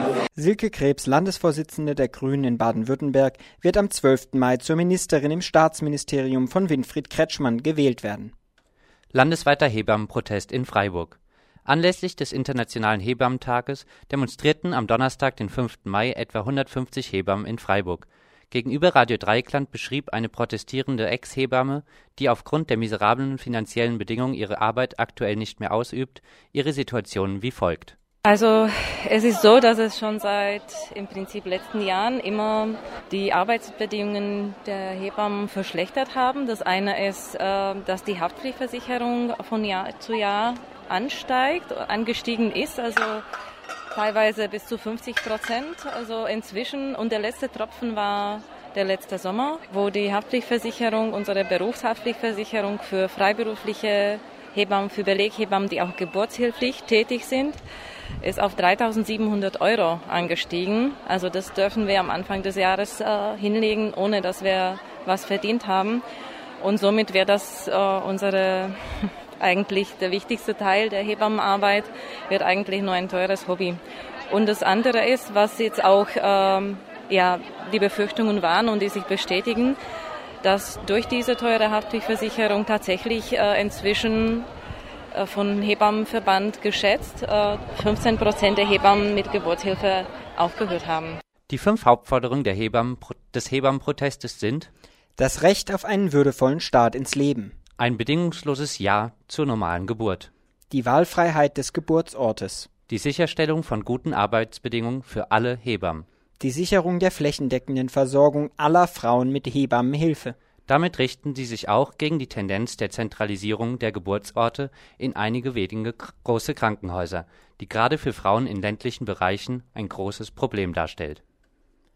Silke Krebs, Landesvorsitzende der Grünen in Baden-Württemberg, wird am 12. Mai zur Ministerin im Staatsministerium von Winfried Kretschmann gewählt werden. Landesweiter Hebammenprotest in Freiburg. Anlässlich des Internationalen Hebammentages demonstrierten am Donnerstag, den 5. Mai, etwa 150 Hebammen in Freiburg. Gegenüber Radio Dreieckland beschrieb eine protestierende Ex-Hebamme, die aufgrund der miserablen finanziellen Bedingungen ihre Arbeit aktuell nicht mehr ausübt, ihre Situation wie folgt. Also es ist so, dass es schon seit im Prinzip letzten Jahren immer die Arbeitsbedingungen der Hebammen verschlechtert haben. Das eine ist, äh, dass die Haftpflichtversicherung von Jahr zu Jahr ansteigt, angestiegen ist, also teilweise bis zu 50 Prozent. Also inzwischen und der letzte Tropfen war der letzte Sommer, wo die Haftpflichtversicherung, unsere Berufshaftpflichtversicherung für freiberufliche Hebammen, für Beleghebammen, die auch geburtshilflich tätig sind, ist auf 3.700 Euro angestiegen. Also das dürfen wir am Anfang des Jahres äh, hinlegen, ohne dass wir was verdient haben. Und somit wäre das äh, unsere eigentlich der wichtigste Teil der Hebammenarbeit, wird eigentlich nur ein teures Hobby. Und das andere ist, was jetzt auch ähm, ja, die Befürchtungen waren und die sich bestätigen, dass durch diese teure Haftpflichtversicherung tatsächlich äh, inzwischen äh, von Hebammenverband geschätzt äh, 15 Prozent der Hebammen mit Geburtshilfe aufgehört haben. Die fünf Hauptforderungen der Hebammen, des Hebammenprotestes sind das Recht auf einen würdevollen Start ins Leben, ein bedingungsloses Ja zur normalen Geburt. Die Wahlfreiheit des Geburtsortes. Die Sicherstellung von guten Arbeitsbedingungen für alle Hebammen. Die Sicherung der flächendeckenden Versorgung aller Frauen mit Hebammenhilfe. Damit richten sie sich auch gegen die Tendenz der Zentralisierung der Geburtsorte in einige wenige große Krankenhäuser, die gerade für Frauen in ländlichen Bereichen ein großes Problem darstellt.